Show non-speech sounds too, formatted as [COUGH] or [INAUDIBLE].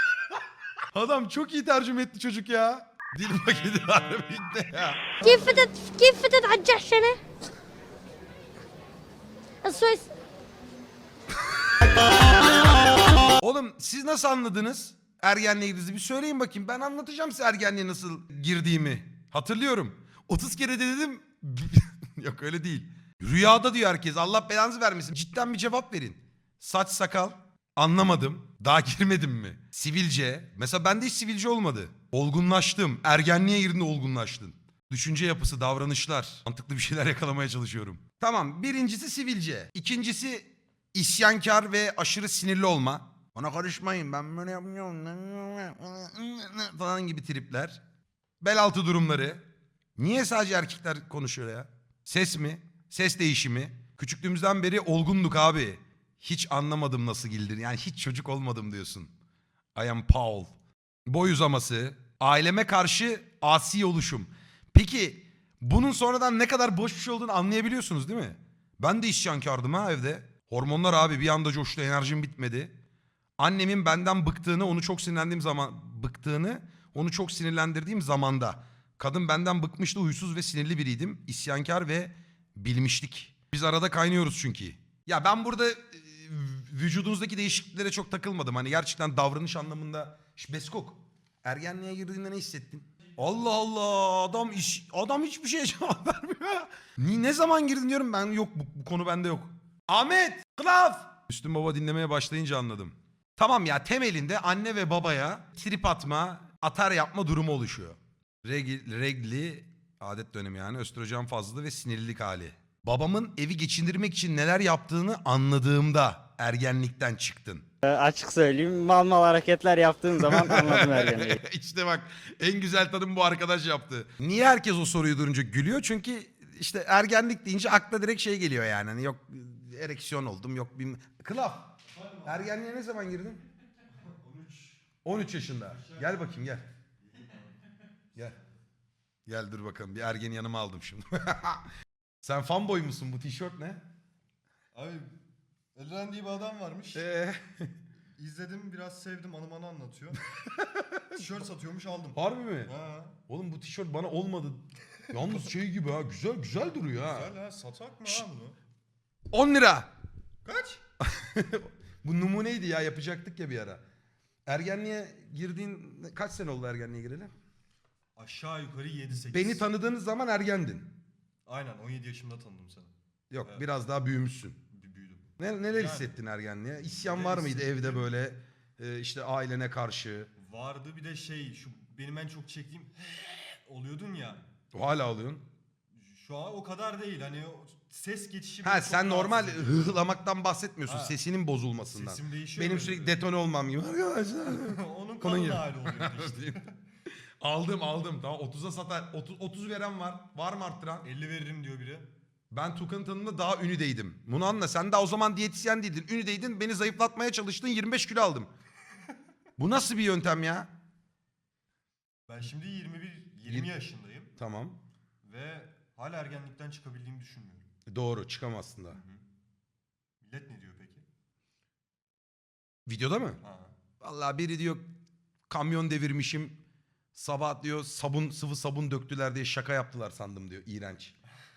Adam çok iyi tercüme etti çocuk ya. Dil paketi Arabik'te ya. كيف فتت كيف فتت على الجحشنة؟ السويس Oğlum siz nasıl anladınız ergenliğe girdiğinizi? Bir söyleyin bakayım. Ben anlatacağım size ergenliğe nasıl girdiğimi. Hatırlıyorum. 30 kere de dedim [LAUGHS] Yok öyle değil. Rüyada diyor herkes. Allah belanızı vermesin. Cidden bir cevap verin. Saç sakal. Anlamadım. Daha [LAUGHS] girmedim mi? Sivilce. Mesela bende hiç sivilce olmadı. Olgunlaştım. Ergenliğe girdiğinde olgunlaştın. Düşünce yapısı, davranışlar. Mantıklı bir şeyler [LAUGHS] yakalamaya çalışıyorum. Tamam. Birincisi sivilce. İkincisi isyankar ve aşırı sinirli olma. Bana karışmayın ben böyle yapmıyorum falan gibi tripler. Bel altı durumları. Niye sadece erkekler konuşuyor ya? Ses mi? Ses değişimi. Küçüklüğümüzden beri olgunduk abi. Hiç anlamadım nasıl gildin. Yani hiç çocuk olmadım diyorsun. I am Paul. Boy uzaması. Aileme karşı asi oluşum. Peki bunun sonradan ne kadar boş bir şey olduğunu anlayabiliyorsunuz değil mi? Ben de isyankardım ha evde. Hormonlar abi bir anda coştu enerjim bitmedi. Annemin benden bıktığını onu çok sinirlendiğim zaman bıktığını onu çok sinirlendirdiğim zamanda. Kadın benden bıkmıştı huysuz ve sinirli biriydim. İsyankar ve bilmişlik. Biz arada kaynıyoruz çünkü. Ya ben burada e, vücudunuzdaki değişikliklere çok takılmadım. Hani gerçekten davranış anlamında. Şş, Beskok ergenliğe girdiğinde ne hissettin? Allah Allah adam iş adam hiçbir şeye [LAUGHS] cevap vermiyor. Ni ne zaman girdin diyorum ben yok bu, bu konu bende yok. Ahmet Klaf Müslüm Baba dinlemeye başlayınca anladım. Tamam ya temelinde anne ve babaya trip atma, atar yapma durumu oluşuyor. Regl, regli, adet dönemi yani östrojen fazlalığı ve sinirlilik hali. Babamın evi geçindirmek için neler yaptığını anladığımda ergenlikten çıktın. Ee, açık söyleyeyim mal mal hareketler yaptığım zaman anladım ergenliği. [LAUGHS] işte bak en güzel tadım bu arkadaş yaptı. Niye herkes o soruyu duyunca gülüyor? Çünkü işte ergenlik deyince akla direkt şey geliyor yani. Hani yok ereksiyon oldum yok bir... Klaf. Ergenliğe ne zaman girdin? 13. 13 yaşında. Gel bakayım gel. Gel. Gel dur bakalım bir ergeni yanıma aldım şimdi. [LAUGHS] Sen fanboy musun? Bu tişört ne? Abi Elren diye bir adam varmış. Ee, [LAUGHS] İzledim biraz sevdim anı bana anlatıyor. [LAUGHS] Tişört satıyormuş aldım. harbi mi? Ha. Oğlum bu tişört bana olmadı. Yalnız şey gibi ha güzel güzel duruyor ha. Güzel ha satak mı ha bunu? 10 lira. Kaç? Bu numuneydi ya yapacaktık ya bir ara. Ergenliğe girdiğin kaç sene oldu ergenliğe gireli? Aşağı yukarı 7-8. Beni tanıdığınız zaman ergendin. Aynen 17 yaşımda tanıdım seni. Yok Evet. biraz daha büyümüşsün. Bir büyüdüm. Ne, neler Yani. hissettin ergenliğe? İsyan Neler var mıydı hissettim? evde böyle e, işte ailene karşı? Vardı bir de şey şu benim en çok çektiğim oluyordun ya. Hala alıyorsun. Şu an o kadar değil hani o ses geçişi Ha beni çok sen normal rahatsız ediyor. hıhlamaktan bahsetmiyorsun. Ha. Sesinin bozulmasından. Sesim değişiyor Benim sürekli detone olmam gibi. [LAUGHS] [LAUGHS] Onun Onun gibi. kalın hali oluyor işte. [LAUGHS] aldım aldım. Tamam 30'a satar. 30, 30 veren var. Var mı arttıran? 50 veririm diyor biri. Ben Tukan'ın tanımında daha ünüdeydim. Bunu anla. Sen daha o zaman diyetisyen değildin. Ünüdeydin. Beni zayıflatmaya çalıştın. 25 kilo aldım. [LAUGHS] Bu nasıl bir yöntem ya? Ben şimdi 21 20 Yirmi- yaşındayım Tamam. ve hala ergenlikten çıkabildiğimi düşünmüyorum. Doğru. Çıkamazsın da. Millet ne diyor peki? Videoda mı? Ha. Vallahi biri diyor kamyon devirmişim. Sabah diyor sabun sıvı sabun döktüler diye şaka yaptılar sandım diyor. İğrenç.